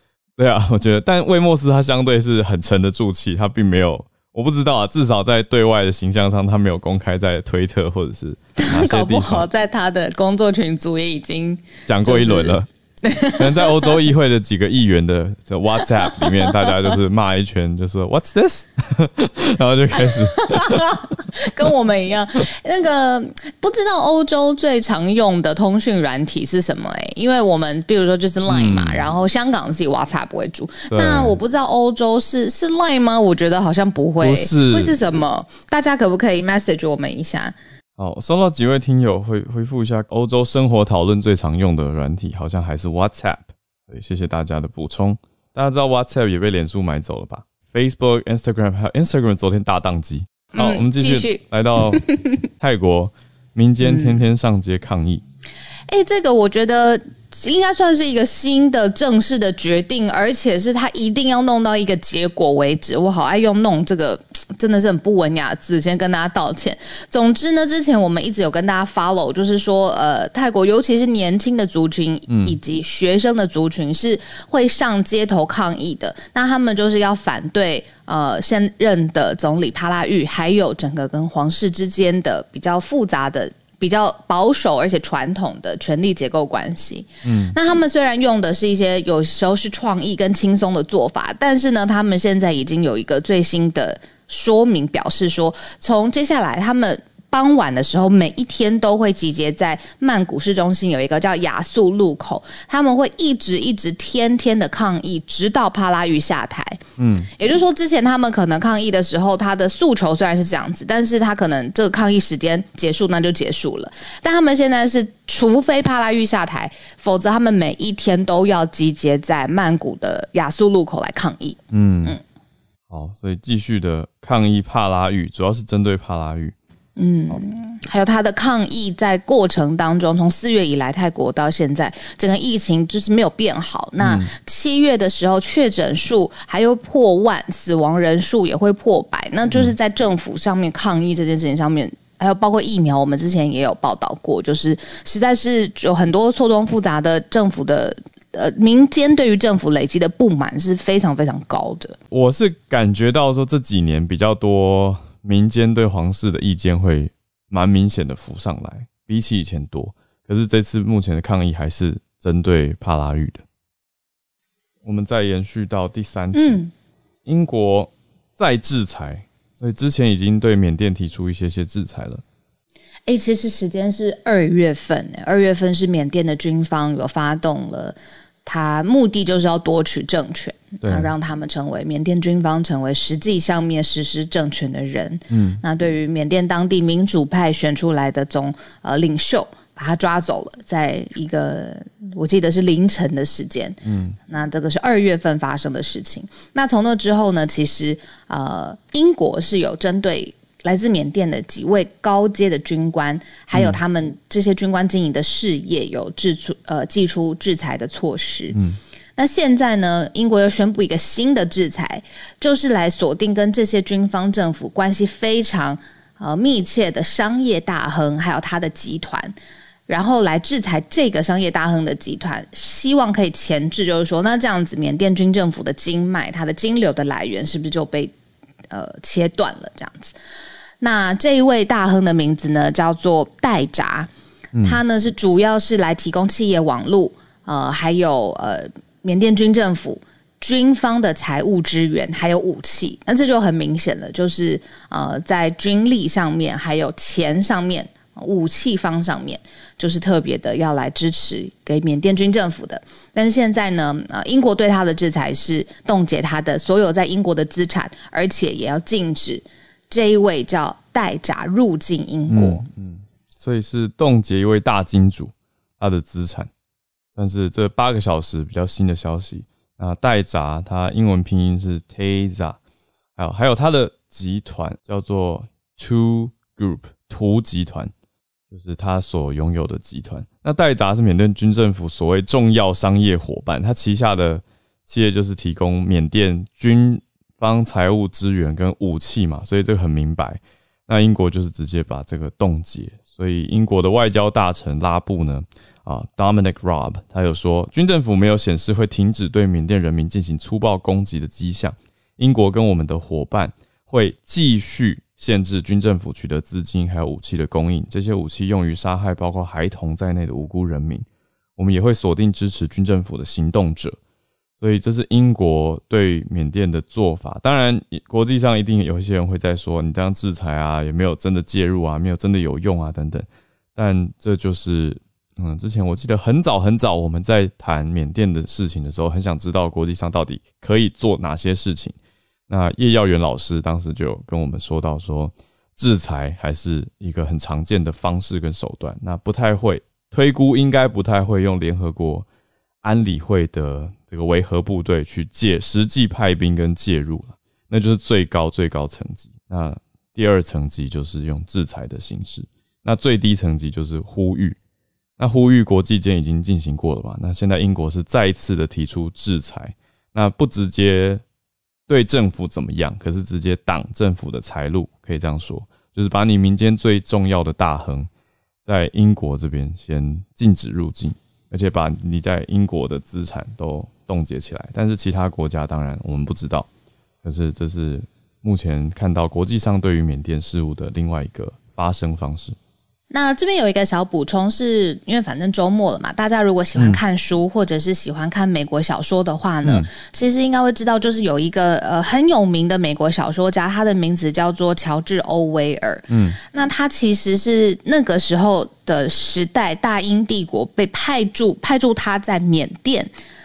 对啊，我觉得，但魏莫斯他相对是很沉得住气，他并没有，我不知道啊，至少在对外的形象上，他没有公开在推特或者是 搞不好在他的工作群组也已经讲过一轮了。可能在欧洲议会的几个议员的 WhatsApp 里面，大家就是骂一圈，就是 What's this？然后就开始 跟我们一样。那个不知道欧洲最常用的通讯软体是什么？哎，因为我们比如说就是 Line 嘛，然后香港是以 WhatsApp 为主。那我不知道欧洲是是 Line 吗？我觉得好像不会，不是会是什么？大家可不可以 message 我们一下？好，收到几位听友回回复一下，欧洲生活讨论最常用的软体好像还是 WhatsApp。对，谢谢大家的补充。大家知道 WhatsApp 也被脸书买走了吧？Facebook、Instagram 还有 Instagram 昨天大宕机。好，我们继续来到泰国，民间天天上街抗议。哎，这个我觉得。应该算是一个新的正式的决定，而且是他一定要弄到一个结果为止。我好爱用“弄”这个，真的是很不文雅字，先跟大家道歉。总之呢，之前我们一直有跟大家 follow，就是说，呃，泰国尤其是年轻的族群以及学生的族群是会上街头抗议的。那他们就是要反对呃现任的总理帕拉玉，还有整个跟皇室之间的比较复杂的。比较保守而且传统的权力结构关系，嗯，那他们虽然用的是一些有时候是创意跟轻松的做法，但是呢，他们现在已经有一个最新的说明，表示说，从接下来他们。傍晚的时候，每一天都会集结在曼谷市中心有一个叫雅素路口，他们会一直一直天天的抗议，直到帕拉育下台。嗯，也就是说，之前他们可能抗议的时候，他的诉求虽然是这样子，但是他可能这个抗议时间结束，那就结束了。但他们现在是，除非帕拉育下台，否则他们每一天都要集结在曼谷的雅素路口来抗议。嗯嗯，好，所以继续的抗议帕拉玉，主要是针对帕拉育。嗯，还有他的抗议在过程当中，从四月以来泰国到现在，整个疫情就是没有变好。那七月的时候确诊数还有破万，死亡人数也会破百，那就是在政府上面抗议这件事情上面，还有包括疫苗，我们之前也有报道过，就是实在是有很多错综复杂的政府的呃民间对于政府累积的不满是非常非常高的。我是感觉到说这几年比较多。民间对皇室的意见会蛮明显的浮上来，比起以前多。可是这次目前的抗议还是针对帕拉玉的。我们再延续到第三题，英国再制裁，所以之前已经对缅甸提出一些些制裁了。哎，其实时间是二月份，二月份是缅甸的军方有发动了。他目的就是要夺取政权，让他们成为缅甸军方成为实际上面实施政权的人。嗯，那对于缅甸当地民主派选出来的总呃领袖，把他抓走了，在一个我记得是凌晨的时间，嗯，那这个是二月份发生的事情。那从那之后呢，其实呃，英国是有针对来自缅甸的几位高阶的军官，还有他们这些军官经营的事业，有制出呃祭出制裁的措施。嗯，那现在呢，英国又宣布一个新的制裁，就是来锁定跟这些军方政府关系非常呃密切的商业大亨，还有他的集团。然后来制裁这个商业大亨的集团，希望可以前置，就是说，那这样子，缅甸军政府的经脉，它的金流的来源是不是就被呃切断了？这样子，那这一位大亨的名字呢，叫做戴扎，他呢是主要是来提供企业网络，呃，还有呃缅甸军政府军方的财务支援，还有武器。那这就很明显了，就是呃在军力上面，还有钱上面。武器方上面就是特别的要来支持给缅甸军政府的，但是现在呢，啊，英国对他的制裁是冻结他的所有在英国的资产，而且也要禁止这一位叫戴扎入境英国。嗯，所以是冻结一位大金主他的资产。但是这八个小时比较新的消息啊，戴扎他英文拼音是 Taza，还有还有他的集团叫做 Two Group 图集团。就是他所拥有的集团。那戴扎是缅甸军政府所谓重要商业伙伴，他旗下的企业就是提供缅甸军方财务资源跟武器嘛，所以这个很明白。那英国就是直接把这个冻结。所以英国的外交大臣拉布呢，啊，Dominic Rob，他有说，军政府没有显示会停止对缅甸人民进行粗暴攻击的迹象。英国跟我们的伙伴会继续。限制军政府取得资金还有武器的供应，这些武器用于杀害包括孩童在内的无辜人民。我们也会锁定支持军政府的行动者。所以这是英国对缅甸的做法。当然，国际上一定有一些人会在说，你这样制裁啊，也没有真的介入啊，没有真的有用啊，等等。但这就是，嗯，之前我记得很早很早我们在谈缅甸的事情的时候，很想知道国际上到底可以做哪些事情。那叶耀元老师当时就跟我们说到，说制裁还是一个很常见的方式跟手段。那不太会推估，应该不太会用联合国安理会的这个维和部队去介实际派兵跟介入了，那就是最高最高层级。那第二层级就是用制裁的形式，那最低层级就是呼吁。那呼吁国际间已经进行过了嘛？那现在英国是再次的提出制裁，那不直接。对政府怎么样？可是直接挡政府的财路，可以这样说，就是把你民间最重要的大亨，在英国这边先禁止入境，而且把你在英国的资产都冻结起来。但是其他国家当然我们不知道，可是这是目前看到国际上对于缅甸事务的另外一个发生方式。那这边有一个小补充，是因为反正周末了嘛，大家如果喜欢看书或者是喜欢看美国小说的话呢，其实应该会知道，就是有一个呃很有名的美国小说家，他的名字叫做乔治·欧威尔。嗯，那他其实是那个时候的时代大英帝国被派驻派驻他在缅甸